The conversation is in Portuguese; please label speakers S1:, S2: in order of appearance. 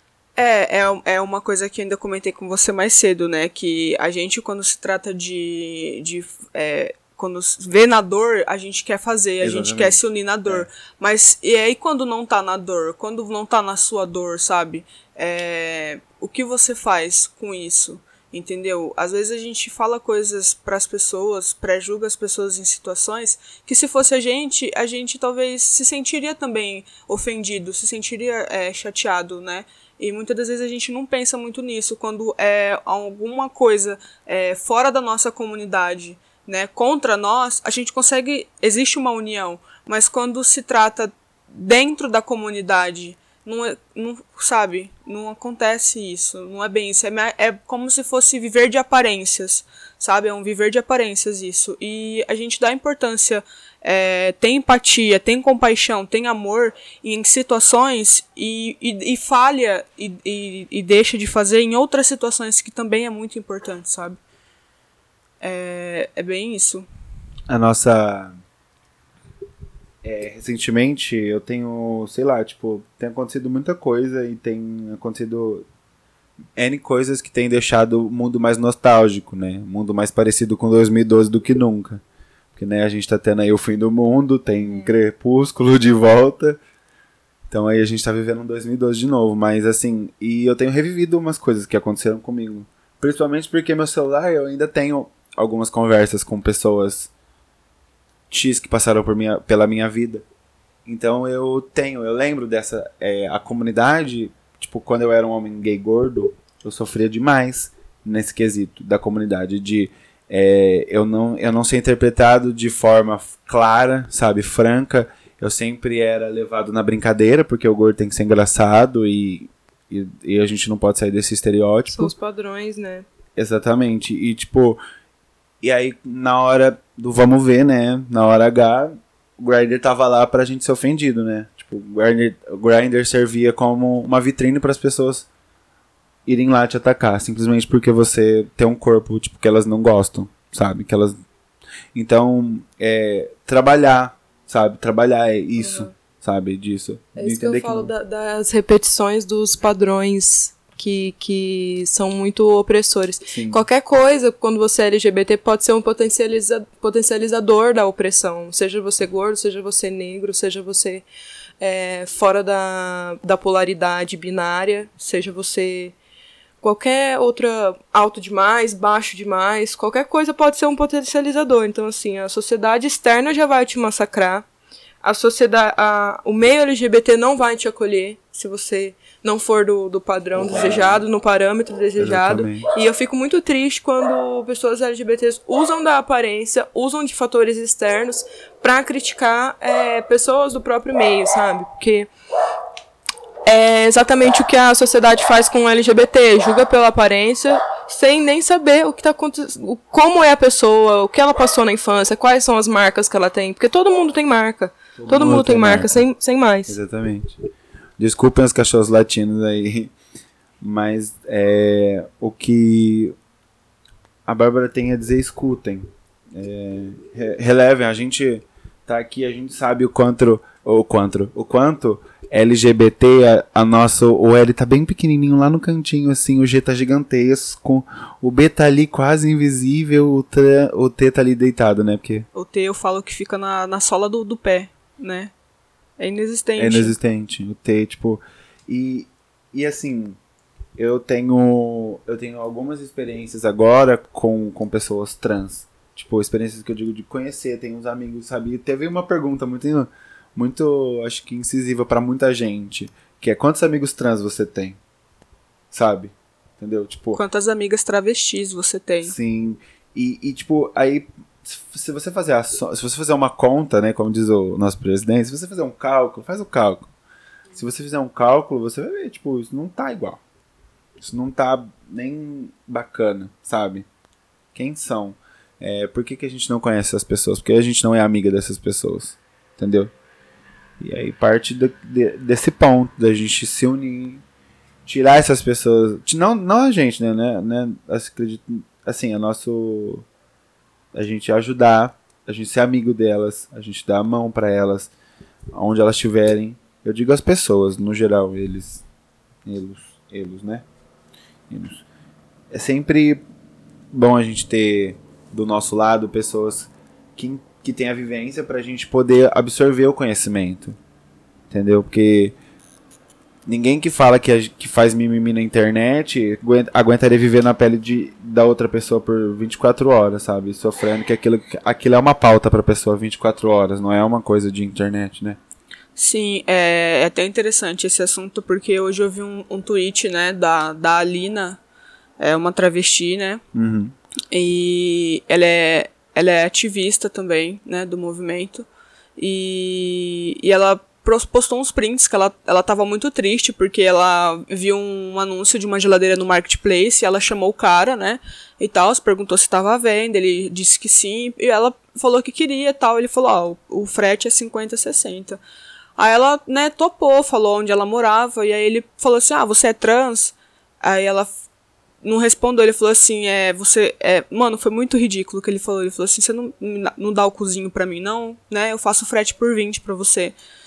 S1: É, é, é uma coisa que eu ainda comentei com você mais cedo, né? Que a gente, quando se trata de. de é, quando vê na dor, a gente quer fazer, a gente quer se unir na dor. Mas e aí quando não tá na dor? Quando não tá na sua dor, sabe? É, o que você faz com isso? Entendeu? Às vezes a gente fala coisas para as pessoas, pré-julga as pessoas em situações que se fosse a gente, a gente talvez se sentiria também ofendido, se sentiria é, chateado, né? E muitas das vezes a gente não pensa muito nisso. Quando é alguma coisa é, fora da nossa comunidade, né, contra nós, a gente consegue, existe uma união, mas quando se trata dentro da comunidade, não, é, não sabe, não acontece isso, não é bem isso, é, é como se fosse viver de aparências, sabe, é um viver de aparências isso, e a gente dá importância, é, tem empatia, tem compaixão, tem amor em situações e, e, e falha e, e, e deixa de fazer em outras situações que também é muito importante, sabe? É, é bem isso.
S2: a nossa. É, recentemente eu tenho, sei lá, tipo, tem acontecido muita coisa e tem acontecido N coisas que tem deixado o mundo mais nostálgico, né? O mundo mais parecido com 2012 do que nunca. Porque, né, a gente tá tendo aí o fim do mundo, tem crepúsculo de volta. Então aí a gente tá vivendo um 2012 de novo, mas assim, e eu tenho revivido umas coisas que aconteceram comigo. Principalmente porque meu celular eu ainda tenho algumas conversas com pessoas X que passaram por minha, pela minha vida. Então eu tenho, eu lembro dessa. é, a comunidade, tipo, quando eu era um homem gay gordo, eu sofria demais nesse quesito da comunidade. De é, eu, não, eu não ser interpretado de forma clara, sabe, franca. Eu sempre era levado na brincadeira, porque o gordo tem que ser engraçado e, e, e a gente não pode sair desse estereótipo.
S3: São os padrões, né?
S2: Exatamente. E tipo, e aí na hora do vamos ver, né? Na hora H, o Grindr tava lá pra gente ser ofendido, né? Tipo, o Grindr, o Grindr servia como uma vitrine para as pessoas irem lá te atacar, simplesmente porque você tem um corpo, tipo, que elas não gostam, sabe? Que elas Então, é trabalhar, sabe? Trabalhar é isso, sabe? Disso.
S3: É isso que eu
S2: entender
S3: falo da- das repetições dos padrões que, que são muito opressores.
S2: Sim.
S3: Qualquer coisa, quando você é LGBT, pode ser um potencializa potencializador da opressão. Seja você gordo, seja você negro, seja você é, fora da, da polaridade binária, seja você qualquer outra alto demais, baixo demais, qualquer coisa pode ser um potencializador. Então, assim, a sociedade externa já vai te massacrar. A sociedade, a, o meio LGBT não vai te acolher se você não for do, do padrão desejado, no parâmetro desejado.
S2: Exatamente.
S3: E eu fico muito triste quando pessoas LGBTs usam da aparência, usam de fatores externos pra criticar é, pessoas do próprio meio, sabe? Porque é exatamente o que a sociedade faz com o LGBT, julga pela aparência, sem nem saber o que tá acontecendo, como é a pessoa, o que ela passou na infância, quais são as marcas que ela tem, porque todo mundo tem marca. Todo, mundo, tem marca, Sem, sem mais.
S2: Exatamente. Desculpem os cachorros latinos aí, mas é, o que a Bárbara tem a dizer, escutem. É, re- relevem, a gente tá aqui, a gente sabe o quanto, o quanto, o quanto LGBT, a, a nossa, o L tá bem pequenininho lá no cantinho, assim, o G tá gigantesco, o B tá ali quase invisível, o, tra, o T tá ali deitado, né, porque
S1: O T eu falo que fica na, na sola do, do pé, né? É inexistente.
S2: É inexistente. O T, tipo. E, e assim, eu tenho. Eu tenho algumas experiências agora com, com pessoas trans. Tipo, experiências que eu digo de conhecer, tem uns amigos, sabe? E Teve uma pergunta muito, muito, acho que incisiva pra muita gente. Que é quantos amigos trans você tem? Sabe? Entendeu? Tipo,
S1: Quantas amigas travestis você tem?
S2: Sim. E, e, tipo, aí, se você fazer a se você fazer uma conta, né, como diz o nosso presidente, se você fazer um cálculo, faz o cálculo. Se você fizer um cálculo, você vai ver, tipo, isso não tá igual. Isso não tá nem bacana, sabe? Quem são? É, por que, que a gente não conhece essas pessoas? Porque a gente não é amiga dessas pessoas. Entendeu? E aí parte do- de- desse ponto, da gente se unir, tirar essas pessoas. Não, não a gente, né? né, né assim, acredito, assim, a nosso. A gente ajudar, a gente ser amigo delas, a gente dar a mão pra elas, onde elas estiverem. Eu digo as pessoas, no geral, eles. Eles, eles, né? Eles. É sempre bom a gente ter do nosso lado pessoas que, que têm a vivência pra gente poder absorver o conhecimento. Entendeu? Porque ninguém que fala que, a- que faz mimimi na internet aguenta- aguentaria viver na pele de, da outra pessoa por 24 horas, sabe? Sofrendo que aquilo, aquilo é uma pauta pra pessoa 24 horas, não é uma coisa de internet, né?
S1: Sim, é, é até interessante esse assunto, porque hoje eu vi um, um tweet, né, da, da Alina, é uma travesti, né,
S2: Uhum.
S1: e ela é, ela é ativista também, né, do movimento, e, e ela postou uns prints que ela, ela tava muito triste, porque ela viu um anúncio de uma geladeira no Marketplace, e ela chamou o cara, né, e tal, perguntou se tava à venda, ele disse que sim, e ela falou que queria e tal, ele falou, ó, o, o frete é 50, 60. Aí ela, né, topou, falou onde ela morava, e aí ele falou assim, ah, você é trans? Aí ela não respondeu, ele falou assim, é, você, é, mano, foi muito ridículo o que ele falou, ele falou assim, você não, não dá o cozinho pra mim, não, né, eu faço frete por 20 pra você.